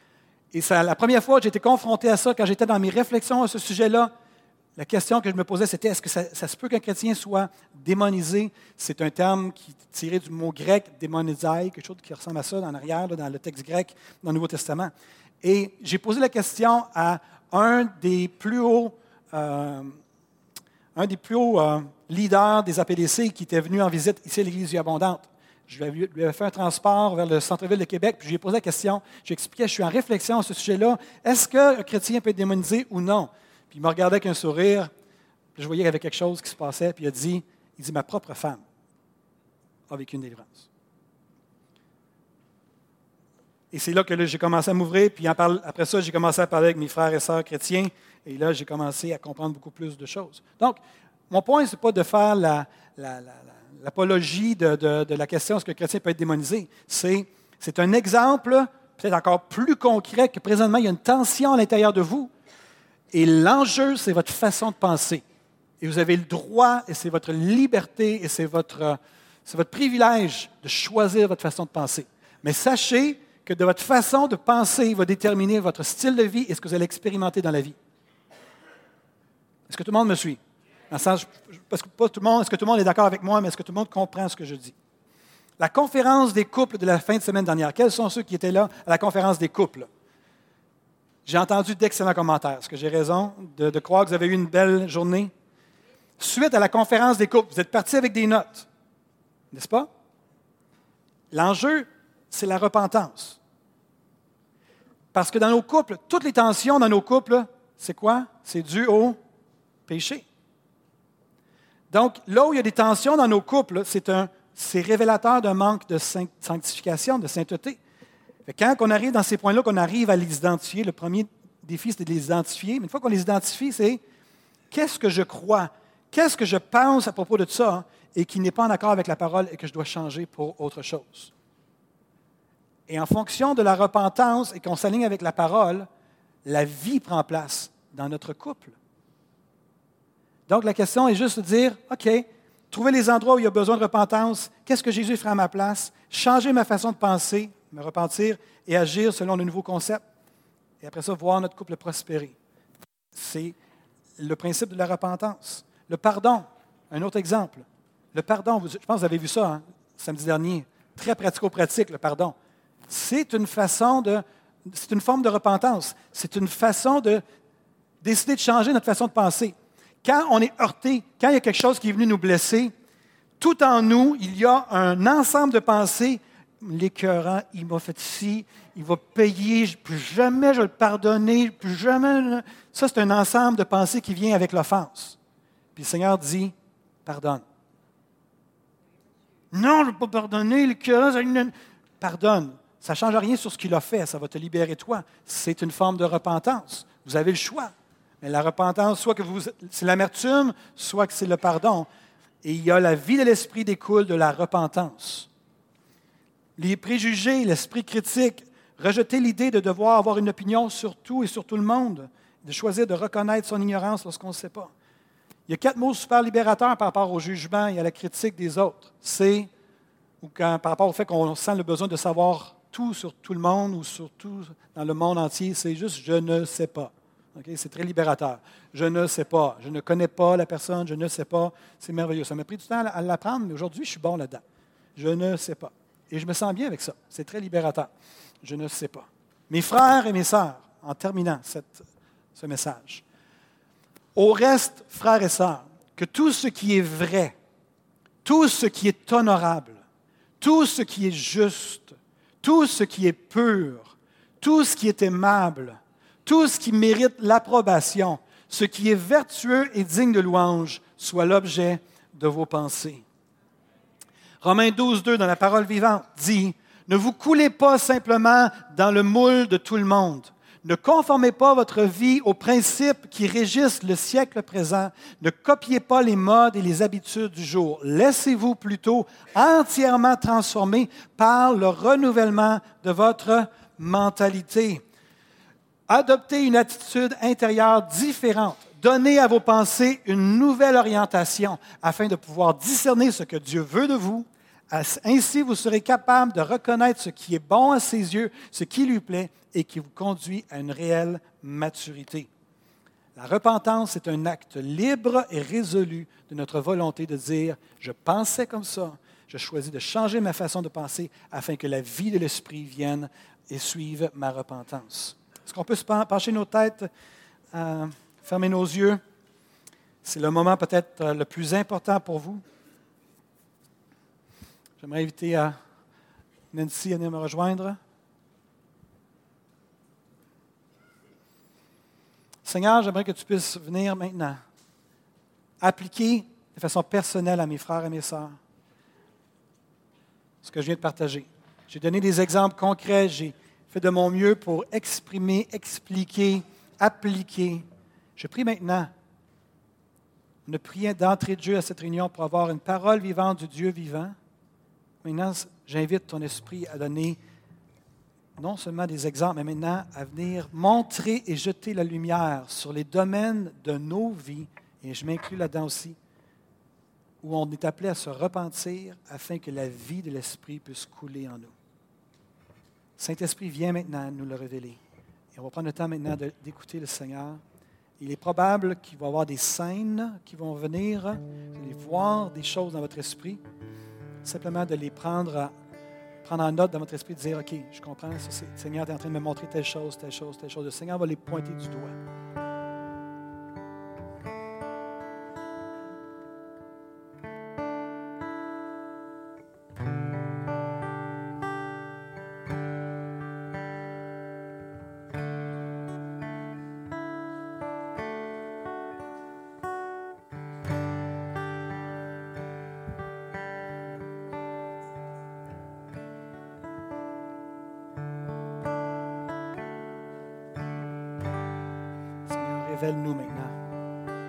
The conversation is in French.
Et ça, la première fois que j'ai été confronté à ça, quand j'étais dans mes réflexions à ce sujet-là, la question que je me posais, c'était est-ce que ça, se peut qu'un chrétien soit démonisé? C'est un terme qui est tiré du mot grec démonisai, quelque chose qui ressemble à ça en arrière, dans le texte grec, dans le Nouveau Testament. Et j'ai posé la question à un des plus hauts euh, un des plus hauts euh, leaders des APDC qui était venu en visite ici à l'Église du Abondante. Je lui avais fait un transport vers le centre-ville de Québec, puis je lui ai posé la question. J'ai expliqué, je suis en réflexion à ce sujet-là. Est-ce qu'un chrétien peut être démonisé ou non? Puis il me regardait avec un sourire. je voyais qu'il y avait quelque chose qui se passait. Puis il a dit, il dit, ma propre femme a vécu une délivrance. Et c'est là que j'ai commencé à m'ouvrir. Puis après ça, j'ai commencé à parler avec mes frères et sœurs chrétiens. Et là, j'ai commencé à comprendre beaucoup plus de choses. Donc, mon point, ce n'est pas de faire l'apologie de, la question est-ce que le chrétien peut être démonisé? C'est, c'est un exemple, peut-être encore plus concret, que présentement, il y a une tension à l'intérieur de vous. Et l'enjeu, c'est votre façon de penser. Et vous avez le droit, et c'est votre liberté, et c'est votre, c'est votre privilège de choisir votre façon de penser. Mais sachez que de votre façon de penser va déterminer votre style de vie et ce que vous allez expérimenter dans la vie. Est-ce que tout le monde me suit? parce que pas tout le monde, est-ce que tout le monde est d'accord avec moi, mais est-ce que tout le monde comprend ce que je dis? La conférence des couples de la fin de semaine dernière, quels sont ceux qui étaient là à la conférence des couples? J'ai entendu d'excellents commentaires. Est-ce que j'ai raison de, de, croire que vous avez eu une belle journée? Suite à la conférence des couples, vous êtes partis avec des notes, n'est-ce pas? L'enjeu, c'est la repentance. Parce que dans nos couples, toutes les tensions dans nos couples, c'est quoi? C'est dû au Donc, là où il y a des tensions dans nos couples, c'est révélateur d'un manque de sanctification, de sainteté. quand on arrive dans ces points-là, qu'on arrive à les identifier, le premier défi, c'est de les identifier. Mais une fois qu'on les identifie, c'est qu'est-ce que je crois, qu'est-ce que je pense à propos de ça et qui n'est pas en accord avec la parole et que je dois changer pour autre chose? Et en fonction de la repentance et qu'on s'aligne avec la parole, la vie prend place dans notre couple. Donc, la question est juste de dire, OK, trouver les endroits où il y a besoin de repentance, qu'est-ce que Jésus ferait à ma place, changer ma façon de penser, me repentir et agir selon le nouveau concept. Et après ça, voir notre couple prospérer. C'est le principe de la repentance. Le pardon, un autre exemple. Le pardon, je pense que vous avez vu ça hein, samedi dernier, très pratico-pratique, le pardon. C'est une façon de, c'est une forme de repentance. C'est une façon de décider de changer notre façon de penser. Quand on est heurté, quand il y a quelque chose qui est venu nous blesser, tout en nous, il y a un ensemble de pensées. L'écœurant, il m'a fait ci, il va payer, plus jamais je vais le pardonner, plus jamais. Ça, c'est un ensemble de pensées qui vient avec l'offense. Puis le Seigneur dit pardonne. Non, je ne veux pas pardonner, l'écœurant, pardonne. Ça ne change rien sur ce qu'il a fait, ça va te libérer toi. C'est une forme de repentance. Vous avez le choix. Mais la repentance, soit que c'est l'amertume, soit que c'est le pardon. Et il y a la vie de l'esprit découle de la repentance. Les préjugés, l'esprit critique Rejeter l'idée de devoir avoir une opinion sur tout et sur tout le monde, de choisir de reconnaître son ignorance lorsqu'on ne sait pas. Il y a quatre mots super libérateurs par rapport au jugement et à la critique des autres. C'est, ou quand, par rapport au fait qu'on sent le besoin de savoir tout sur tout le monde ou sur tout dans le monde entier, c'est juste je ne sais pas. C'est très libérateur. Je ne sais pas. Je ne connais pas la personne. Je ne sais pas. C'est merveilleux. Ça m'a pris du temps à l'apprendre, mais aujourd'hui, je suis bon là-dedans. Je ne sais pas. Et je me sens bien avec ça. C'est très libérateur. Je ne sais pas. Mes frères et mes sœurs, en terminant ce message, au reste, frères et sœurs, que tout ce qui est vrai, tout ce qui est honorable, tout ce qui est juste, tout ce qui est pur, tout ce qui est aimable, tout ce qui mérite l'approbation, ce qui est vertueux et digne de louange, soit l'objet de vos pensées. Romains 12, 2, dans la parole vivante, dit, Ne vous coulez pas simplement dans le moule de tout le monde. Ne conformez pas votre vie aux principes qui régissent le siècle présent. Ne copiez pas les modes et les habitudes du jour. Laissez-vous plutôt entièrement transformer par le renouvellement de votre mentalité. Adoptez une attitude intérieure différente. Donnez à vos pensées une nouvelle orientation afin de pouvoir discerner ce que Dieu veut de vous. Ainsi, vous serez capable de reconnaître ce qui est bon à ses yeux, ce qui lui plaît et qui vous conduit à une réelle maturité. La repentance est un acte libre et résolu de notre volonté de dire, je pensais comme ça, je choisis de changer ma façon de penser afin que la vie de l'Esprit vienne et suive ma repentance. Est-ce qu'on peut se pencher nos têtes, euh, fermer nos yeux? C'est le moment peut-être euh, le plus important pour vous. J'aimerais inviter à Nancy à venir me rejoindre. Seigneur, j'aimerais que tu puisses venir maintenant appliquer de façon personnelle à mes frères et mes sœurs ce que je viens de partager. J'ai donné des exemples concrets, j'ai fait de mon mieux pour exprimer, expliquer, appliquer. Je prie maintenant. On a prié d'entrée de Dieu à cette réunion pour avoir une parole vivante du Dieu vivant. Maintenant, j'invite ton esprit à donner non seulement des exemples, mais maintenant à venir montrer et jeter la lumière sur les domaines de nos vies, et je m'inclus là-dedans aussi, où on est appelé à se repentir afin que la vie de l'Esprit puisse couler en nous. Saint-Esprit, viens maintenant nous le révéler. Et on va prendre le temps maintenant d'écouter le Seigneur. Il est probable qu'il va y avoir des scènes qui vont venir, vous allez voir des choses dans votre esprit. Simplement de les prendre, prendre en note dans votre esprit, de dire, OK, je comprends, le Seigneur est en train de me montrer telle chose, telle chose, telle chose. Le Seigneur va les pointer du doigt.